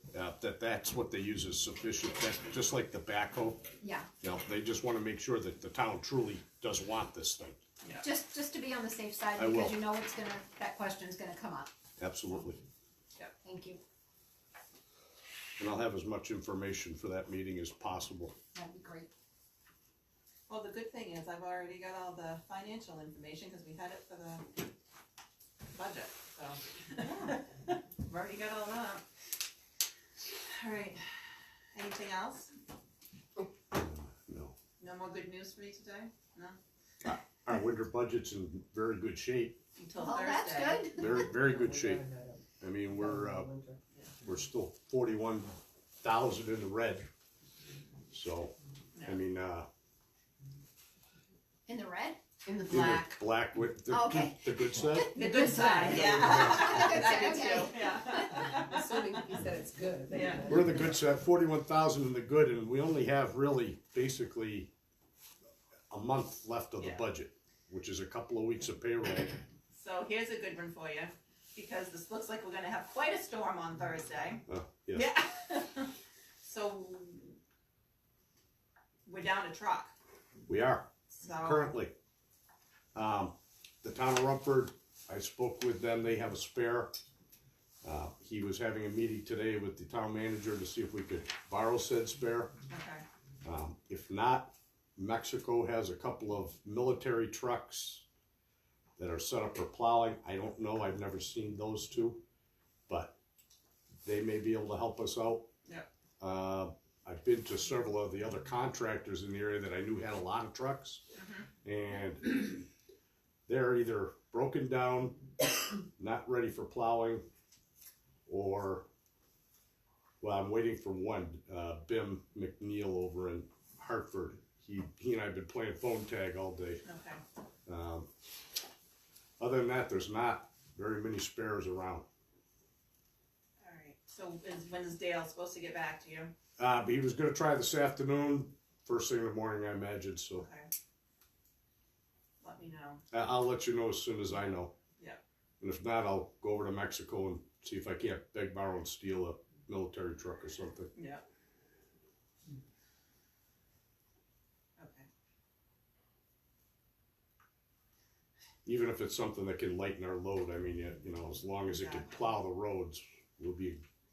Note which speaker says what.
Speaker 1: Uh, that, that's what they use as sufficient, that, just like the backhoe,
Speaker 2: yeah,
Speaker 1: you know, they just wanna make sure that the town truly does want this thing,
Speaker 2: just, just to be on the safe side,
Speaker 1: I
Speaker 2: because
Speaker 1: will.
Speaker 2: you know it's gonna, that question's gonna come up,
Speaker 1: absolutely.
Speaker 2: thank you,
Speaker 1: And I'll have as much information for that meeting as possible.
Speaker 2: that'd be great.
Speaker 3: Well, the good thing is I've already got all the financial information, cause we had it for the budget, so. I've already got all that. Alright, anything else?
Speaker 1: No.
Speaker 3: No more good news for me today? No?
Speaker 1: Our winter budget's in very good shape,
Speaker 3: Until
Speaker 2: Well,
Speaker 3: Thursday.
Speaker 2: Oh, that's good,
Speaker 1: very, very
Speaker 4: Oh,
Speaker 1: good shape. I mean, we're, uh, we're still forty-one thousand in the red. So, I mean, uh,
Speaker 2: in the red,
Speaker 4: In the
Speaker 1: in the
Speaker 4: black.
Speaker 1: black with the,
Speaker 2: Okay.
Speaker 1: the good side.
Speaker 3: The good side, yeah. I did too,
Speaker 2: Okay.
Speaker 3: yeah.
Speaker 4: Assuming he said it's good. then-
Speaker 3: Yeah.
Speaker 1: We're the good side, forty-one thousand in the good, and we only have really basically a month left of the
Speaker 3: Yeah.
Speaker 1: budget, which is a couple of weeks of payroll.
Speaker 3: So here's a good one for you, because this looks like we're gonna have quite a storm on Thursday.
Speaker 1: Uh, yes.
Speaker 3: Yeah. So, we're down a truck,
Speaker 1: We are
Speaker 3: so.
Speaker 1: currently. Um, the town of Rumford, I spoke with them, they have a spare. Uh, he was having a meeting today with the town manager to see if we could borrow said spare.
Speaker 3: Okay.
Speaker 1: Um, if not, Mexico has a couple of military trucks that are set up for plowing. I don't know, I've never seen those two, but they may be able to help us out.
Speaker 3: Yeah.
Speaker 1: Uh, I've been to several of the other contractors in the area that I knew had a lot of trucks. And they're either broken down, not ready for plowing, or well, I'm waiting for one, uh, Bim McNeil over in Hartford. He, he and I have been playing phone tag all day.
Speaker 3: Okay.
Speaker 1: Um, other than that, there's not very many spares around.
Speaker 3: Alright, so is, when is Dale supposed to get back to you?
Speaker 1: Uh, but he was gonna try this afternoon, first thing in the morning, I imagine, so
Speaker 3: Okay. Let me know.
Speaker 1: I, I'll let you know as soon as I know.
Speaker 3: Yeah.
Speaker 1: And if not, I'll go over to Mexico and see if I can't beg, borrow, and steal a military truck or something.
Speaker 3: Yeah. Okay,
Speaker 1: Even if it's something that can lighten our load, I mean, you you know, as long as it can
Speaker 3: Exactly.
Speaker 1: plow the roads, we'll be in